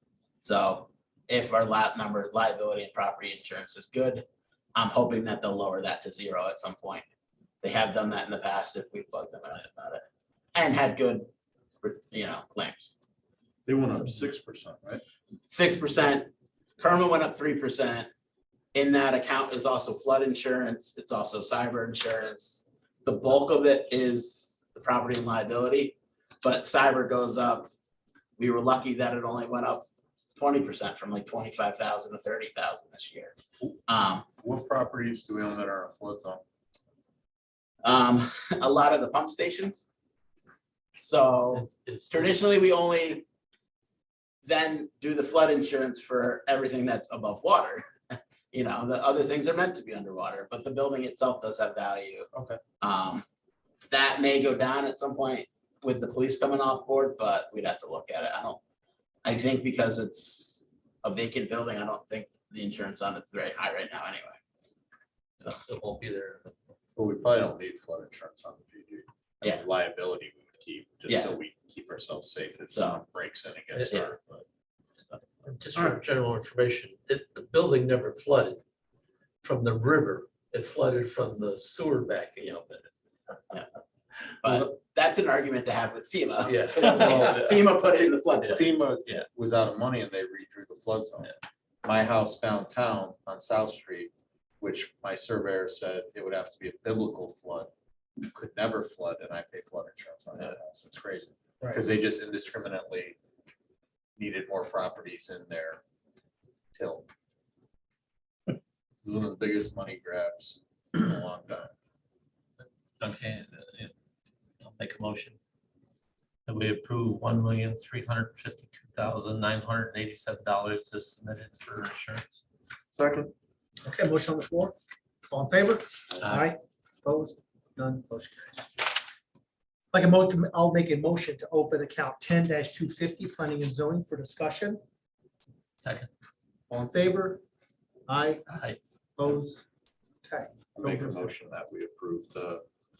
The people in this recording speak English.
So if our lap number liability and property insurance is good, I'm hoping that they'll lower that to zero at some point. They have done that in the past if we bugged them out about it and had good, you know, claims. They went up six percent, right? six percent. Kerma went up three percent. In that account is also flood insurance. It's also cyber insurance. The bulk of it is the property and liability, but cyber goes up. We were lucky that it only went up twenty percent from like twenty-five thousand to thirty thousand this year. Um, What properties do we own that are in flood zone? um, a lot of the pump stations. So traditionally, we only then do the flood insurance for everything that's above water. You know, the other things are meant to be underwater, but the building itself does have value. Okay. Um, that may go down at some point with the police coming off board, but we'd have to look at it. I don't, I think because it's a vacant building, I don't think the insurance on it's very high right now anyway. It won't be there. Well, we probably don't need flood insurance on the PD. I mean, Yeah. Liability we would keep, just so we keep ourselves safe if So- someone breaks in and gets Yeah. hurt. but- Just for general information, it, the building never flooded from the river. It flooded from the sewer backing up. But that's an argument to have with FEMA. Yeah. Well, FEMA put it in the flood. FEMA Yeah. was out of money and they redrew the flood zone. My house downtown on South Street, which my surveyor said it would have to be a biblical flood. Could never flood and I pay flood insurance on that house. It's crazy. Because they just indiscriminately needed more properties in their till. One of the biggest money grabs in a long time. Okay, uh, yeah. I'll make a motion. That we approve one million, three hundred fifty-two thousand, nine hundred eighty-seven dollars as submitted for insurance. Second. Okay, motion on the floor. All in favor? Aye. Opposed? None. Motion carries. Like a mo, I'll make a motion to open account ten two fifty, planning and zoning for discussion. Second. All in favor? Aye. Aye. Opposed? Okay. I Make a motion that we approve the